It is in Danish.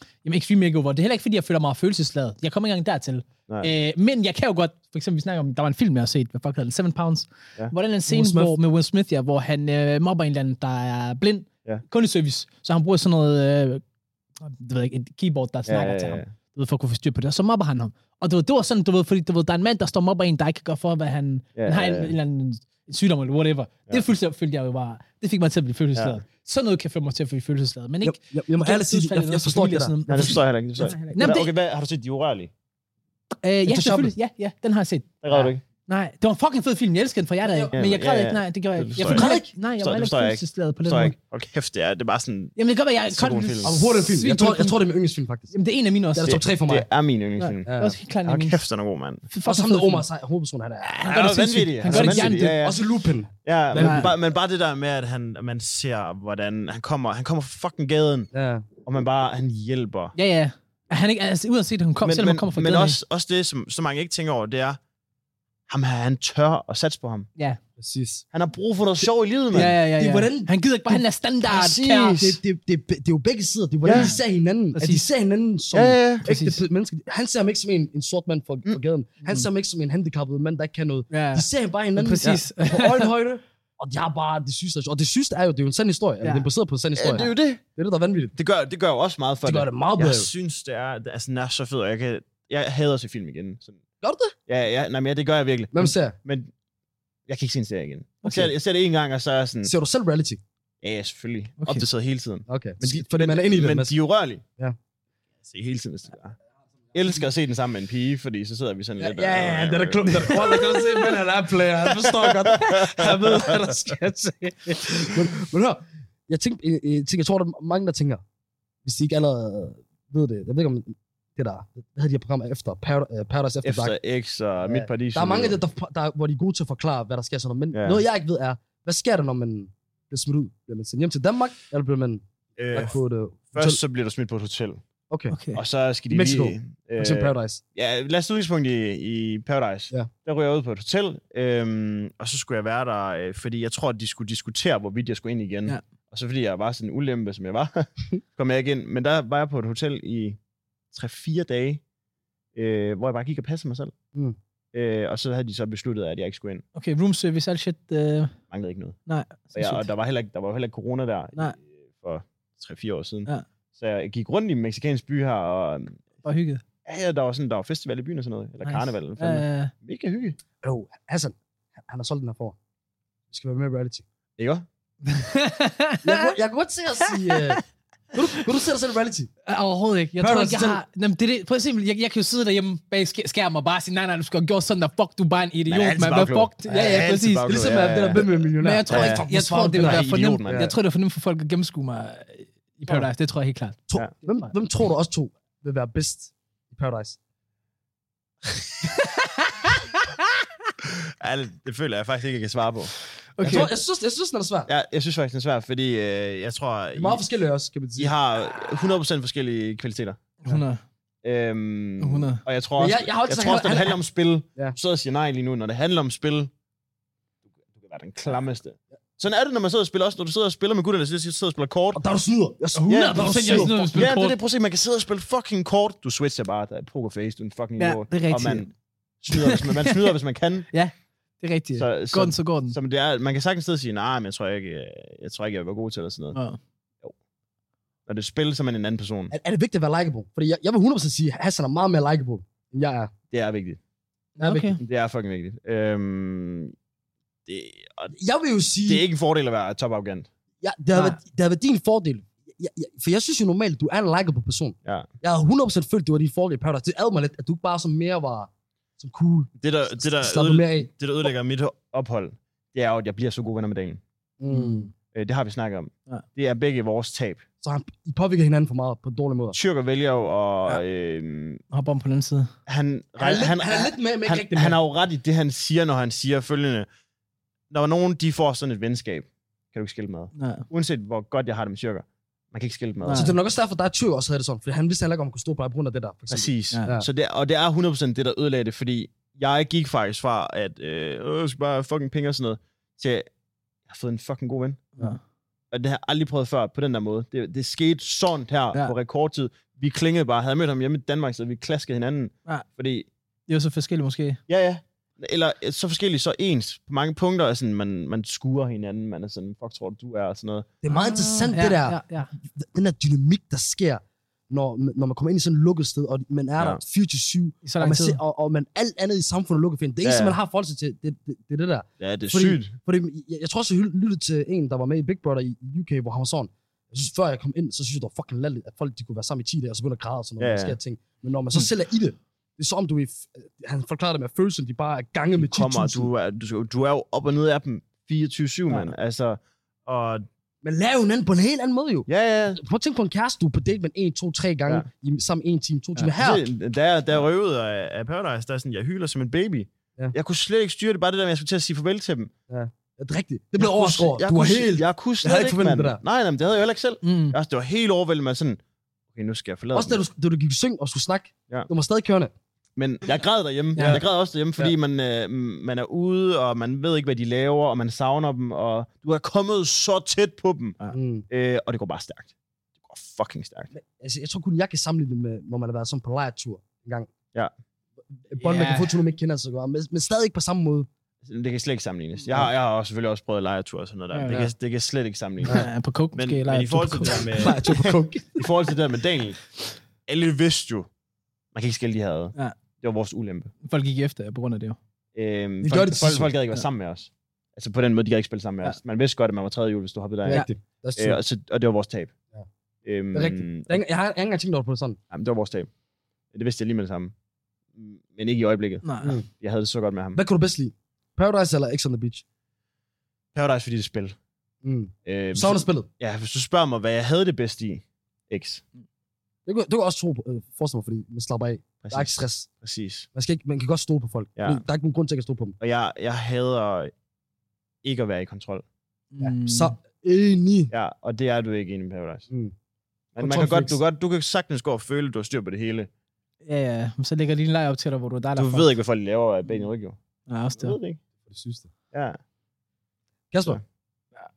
jamen Extreme Makeover, det er heller ikke, fordi jeg føler mig følelsesladet. Jeg kommer ikke engang dertil. Nej. Øh, men jeg kan jo godt, for eksempel, vi snakker om, der var en film, jeg har set, hvad fuck hedder den, Seven Pounds, Ja. ja. hvor der er en scene Smith. hvor, med Will Smith, ja, hvor han øh, mobber en eller anden, der er blind, Ja. ja. kun i service, så han bruger sådan noget, øh, det ved jeg ikke, et keyboard, der snakker Ja, til ham ja, du ved, for at kunne få styr på det, og så mobber han ham. Og du ved, det var sådan, du ved, fordi du ved, der er en mand, der står og mobber en, der ikke kan gøre for, hvad han, Ja, ja, han har en, ja, en ja. eller anden sygdom eller whatever. Ja. Ja. Det følte jeg, følte jeg jo bare, det fik mig til at blive følelsesladet. Ja. Sådan noget kan få mig til at blive følelsesladet, men Jeg, ikke... jeg, jeg må ærligt sige, jeg, jeg forstår ikke det der. Nej, det forstår jeg heller ikke. Det forstår jeg. Nej, men ikke. det, Okay, hvad, har du set De Urørlige? øh, ja, Into selvfølgelig. Ja, ja, den har jeg set. Der græder du ikke. Nej, det var en fucking fed film. Jeg elsker den for jer der, ikke? Ja, men jeg ja, græd ja. ikke. Nej, det gjorde jeg Det ikke. forstår Jeg forstår jeg ikke. ikke. Nej, jeg Forstår- var det heller ikke forstår jeg ikke. følelsesladet på den Forstår jeg måde. ikke. Og kæft, det er, det er bare sådan... Jamen, det kan godt være, jeg Så god film. Og hurtig en film. Jeg tror, jeg tror, det er min yndlingsfilm, faktisk. Jamen, det er en af mine også. Det er Det top 3 for mig. Det er min yndlingsfilm. Ja. er også helt klart en af Og mine. kæft, den er god, mand. Og Fuck, så ham der Omar, sej- hovedpersonen, han er. Han gør det er sindssygt. vanvittig. Han gør det vanvittig. hjernedødt. Ja, ja. Også Lupin. Ja, Den har- men bare, men bare det der med, at han, man ser, hvordan han kommer, han kommer fra fucking gaden, Ja. og man bare, han hjælper. Ja, ja. Er Han ikke, altså, uanset at hun kom, men selvom men, hun kommer fra men gaden af. også, også det, som så mange ikke tænker over, det er, ham her, han tør at satse på ham. Præcis. Han har brug for noget sjov i livet, mand. Ja, Ja, ja, ja. Det ja. er hvordan... Han gider ikke bare, han er standard. Præcis. kære. Det, det, det, det er jo begge sider. Det er hvordan Ja. de ser hinanden. At de Præcis. ser hinanden som... ja, ja. ægte Præcis. menneske. Han ser ham ikke som en, en sort mand fra fra gaden. Han Mm. ser ham ikke som en handicappet mand, der ikke kan noget. Ja, De ser ham bare hinanden præcis. ja, på øjenhøjde, og de har bare det sygeste. Og det sygeste er jo, det er jo en sand historie. Ja. Ja. Den er baseret på en sand ja historie. det Ja, er det, jo det. det er det, der er vanvittigt. Det gør, det gør jo også meget for Det det. gør det meget bedre. Jeg synes, det er, altså, den er så fed, og jeg, kan, jeg hader at se film igen. Sådan. Gør du det? Ja, ja, nej, men ja, det gør jeg virkelig. Hvem ser? Men jeg kan ikke se en serie igen. Okay. Jeg, Okay. ser, jeg ser det en gang, og så er jeg sådan, Ser du selv reality? ja, ja, selvfølgelig. Okay. Okay. Opdateret hele tiden. Okay. Men, fordi man er inde i det. Men Mads. de er urørlige. Ja. Se hele tiden, hvis det er. elsker at se den sammen med en pige, fordi så sidder vi sådan Ja, lidt... ja, ja, den er klub, den er klub. Der kan du se, men han er player. Han forstår godt. Han ved, hvad der skal til. Men, men hør, jeg, tænkte, jeg, jeg, tænker, jeg tror, der er mange, der tænker, hvis de ikke allerede ved det. Jeg ved ikke, om det der, hvad hedder de her programmer efter? Parad- øh, Paradise After, Dark. Efter X Ja. og Mit Paradis. Der er mange af det, der, der, hvor de er gode til at forklare, hvad der sker sådan noget. Men Ja. ja. noget, jeg ikke ved, er, hvad sker der, når man bliver smidt ud? Bliver man sendt hjem til Danmark, eller bliver man Øh, lagt på et øh, hotel? først så bliver du smidt på et hotel, Okay, Okay. og så skal de Mexico. lige... for Øh, eksempel Paradise. Ja, lad os tage udgangspunkt i, i Paradise. Ja. Der ryger jeg ud på et hotel, øhm, og så skulle jeg være der, øh, fordi jeg tror, at de skulle diskutere, hvorvidt jeg skulle ind igen. Ja. Og så fordi jeg var sådan en ulempe, som jeg var, kom jeg ikke ind. Men der var jeg på et hotel i 3-4 dage, øh, hvor jeg bare gik og passede mig selv. Mm. Øh, og så havde de så besluttet, at jeg ikke skulle ind. Okay, room service, alt shit. Øh, Manglede ikke noget. nej, Og, jeg, og der var heller ikke, der var jo heller ikke corona der Nej. øh, for 3-4 år siden. Ja. Så jeg gik rundt i den mexikanske by her, og bare hygget. ja, ja, der var sådan, der var festival i byen og sådan noget. Eller Nice. karneval. Eller fandme. Øh, Mega hygge. Jo, Hassan, han- han har solgt den her for. Vi skal være med i reality. Ikke også? Jeg, kunne- jeg kan godt se at sige... Øh, kan, du, kan du se dig selv i reality? Overhovedet ikke. Jeg Hør tror dig ikke, jeg selv. har... Jamen, det er det. Prøv at se, jeg, jeg kan jo sidde derhjemme bag sk- skærmen og bare sige, nej, nej, du skal have gjort sådan der. Fuck, du er bare en idiot, Man er altid mand. Hvad bagklog. fuck? Ja, ja, altid præcis. Det er bagklog. ligesom, Ja, at ja, den der ja. hvem er millionær. Men jeg tror, Ja. ikke, jeg, jeg Fuck, tror, hvor det vil svarer være du? for Idiot, nemt. mand. Jeg tror, det er for nemt for folk at gennemskue mig øh, i Paradise. Det tror jeg helt klart. To, Ja. hvem, hvem tror du også to vil være bedst i Paradise? Al, det føler jeg faktisk ikke, jeg kan svare på. Okay. Jeg, tror, jeg, synes, jeg synes, den er svær. Jeg, jeg synes faktisk, det er svært, fordi øh, jeg tror, Det er meget I, forskellige også, kan man I sige. har 100% forskellige kvaliteter. 100. Øhm, 100. Og jeg tror Men også, jeg, jeg har jeg altid tror også, når det handler om spil, Ja. så jeg siger nej lige nu, når det handler om spil, du kan være den klammeste. Sådan er det, når man sidder og spiller, også når du sidder og spiller med gutterne, så siger, du, sidder og spiller kort. Og der er du snyder. Jeg Ja, 100 snyder. der er procent, jeg syv. sidder og Ja, spiller det er kort. det, prøv at se, man kan sidde og spille fucking kort. Du switcher bare, der er poker face, du er en fucking Ja, idiot. det er rigtigt. Og man snyder, hvis man, man snyder, hvis man kan. Det er rigtigt. Så, så, Går den, så går den. som det er, man kan sagtens sidde og sige, nej, men jeg tror ikke, øh, jeg tror ikke, jeg vil være god til det, eller sådan noget. Nå. Når det er spil, så er man en anden person. Er, er det vigtigt at være likeable? Fordi jeg, jeg vil 100% sige, at Hassan er meget mere likeable, end jeg er. Det er vigtigt. Jeg er, Okay. vigtig. Det er fucking vigtigt. Øhm, det, og jeg vil jo sige, det er ikke en fordel at være toparrogant. ja, det, har Nej. været, det har været din fordel. Jeg, jeg, for jeg synes jo normalt, du er en likeable person. Ja. Jeg har 100% følt, det var din fordel i Paradise. Det adede mig lidt, at du ikke bare som mere var som cool. Det der, Øh, det, der Slapper ødelægger, mere af. det, der ødelægger mit ophold, det er jo, at jeg bliver så god venner med dagen. Mm. Øh, det har vi snakket om. Ja. Det er begge vores tab. Så han, I påvirker hinanden for meget på en dårlig måde. Tyrker vælger jo, og ja. øh, Hop om på den anden side. han, Han er lidt, han, han er lidt med, men ikke han, rigtig med. han har jo ret i det, han siger, når han siger følgende. Når nogen de får sådan et venskab, kan du ikke skille dem ad. Nej. Uanset hvor godt jeg har det med tyrker, man kan ikke skille dem ad. Nej. Så det er nok også derfor, der er Tyr også havde det sådan, for han vidste heller ikke, om han kunne stå på dig på grund af det der. For eksempel. Præcis. Ja. Ja. Så det, og det er 100% det, der ødelagde det, fordi jeg gik faktisk fra, at øh, øh, jeg skal bare have fucking penge og sådan noget, til jeg har fået en fucking god ven. Ja. Og det har jeg aldrig prøvet før på den der måde. Det, det skete sådan her Ja. ja. på rekordtid. Vi klingede bare. Havde jeg mødt ham hjemme i Danmark, så vi klaskede hinanden. Ja. Fordi, Det er jo så forskelligt måske. ja ja, eller øh, så forskellige, så ens. På mange punkter er sådan, man, man skuer hinanden. Man er sådan, fuck tror du, du er, og sådan noget. Det er meget interessant, Ah, ja, det der, Ja, ja. den der dynamik, der sker, når, når man kommer ind i sådan et lukket sted, og man er Ja. der 24-7, I så og, lang man tid. ser, og, og man alt andet i samfundet er lukket for en. Det eneste, Ja, ja. man har forhold til, det, det, det er det der. Ja, det er Fordi- sygt. Fordi jeg, jeg tror også, jeg lyttede til en, der var med i Big Brother i UK, hvor han var sådan, jeg synes, før jeg kom ind, så synes jeg, det var fucking lalligt, at folk de kunne være sammen i 10 dage, og så begyndte at græde og sådan noget, Ja, ja, ja. der ja. sker ting. Men når man så selv er i det, det er som om du er, i f- han forklarer det med at følelsen, de bare er gange med 10.000. kommer, du er, du, du er jo op og ned af dem 24-7, ja. mand. Altså, og Men lav hinanden på en helt anden måde jo. ja, ja, Prøv at tænke på en kæreste, du er på date med 1, 2, 3 gange, ja. i, sammen 1 time, 2 timer. Ja. Her, Se, Da jeg, da jeg røg ud af, af Paradise, der er sådan, jeg hyler som en baby. Ja. Ja. Jeg kunne slet ikke styre det, bare det der, med, at jeg skulle til at sige farvel til dem. er det rigtigt? Det Jeg blev kunne overskåret. sl- Jeg Du var kunne, sl- helt... Jeg kunne slet havde ikke ikke, forventet mand. det der. Nej, nej, men det havde jeg heller ikke selv. Mm. Jeg, det var helt overvældende med sådan, okay, nu skal jeg forlade Også da dem. du, da du gik i syng og skulle snakke, Ja. du var stadig kørende. Men jeg græd derhjemme. Ja. Ja. Jeg græd også derhjemme, fordi ja. man, øh, man er ude, og man ved ikke, hvad de laver, og man savner dem, og du er kommet så tæt på dem. Ja. Mm. Øh, og det går bare stærkt. Det går fucking stærkt. Altså, jeg tror kun, jeg kan sammenligne det med, når man har været sådan på lejretur en gang. Ja. Bånd, man Ja. kan få til, når man ikke kender sig så godt, men, men stadig ikke på samme måde. Altså, Det kan slet ikke sammenlignes. Jeg har, jeg har også selvfølgelig også prøvet lejetur og sådan noget der. Ja, Ja, ja. ja. Det, kan, det kan slet ikke sammenlignes. Ja, på coke Men, måske. eller men i du forhold på til det coke. der med, Nej, jeg tog på kunk. i forhold til det der med Daniel, alle vidste jo, man kan ikke skille de her ad. Ja. Det var vores ulempe. Folk gik efter jer på grund af det jo. Øhm, Vi folk, gør det til folk, sidst. folk gad ikke være sammen med os. Altså på den måde, de gad ikke spille sammen med Ja. ja. os. Man vidste godt, at man var tredje jul, hvis du hoppede Det der. er Ja. rigtigt. Det er Øh, true. og, så, og det var vores tab. Ja. Øhm, Det er rigtigt. Jeg har ikke engang tænkt over det på sådan. Jamen, det var vores tab. Det vidste jeg lige med det samme. Men ikke i øjeblikket. Nej. Mm. Jeg havde det så godt med ham. Hvad kan du bedst lide? Paradise eller X on the Beach? Paradise, fordi det er spil. Mm. Øh, hvis Savner du- spillet. Ja, hvis du spørger mig, hvad jeg havde det bedst i, X. Det kan, det kan jeg også tro på, øh, forestille mig, fordi man slapper af. Der er ikke Præcis. stress. Præcis. Man, skal ikke, man kan godt stole på folk. Ja. Der er ikke nogen grund til at stole på dem. Og jeg, jeg hader ikke at være i kontrol. Ja. Mm. Så enig. Ja, og det er du ikke inde i Paradise. Mm. Men man kan Kontrolfreaks. godt, du, kan godt, du kan sagtens gå og føle, at du har styr på det hele. Ja, ja. Men så lægger lige en leg op til dig, hvor du er dig, Du ved ikke, hvad folk laver af ben i ryggen. Nej, også Du det. ved det ikke. Det sygeste. Ja, Kasper. Ja. Ja.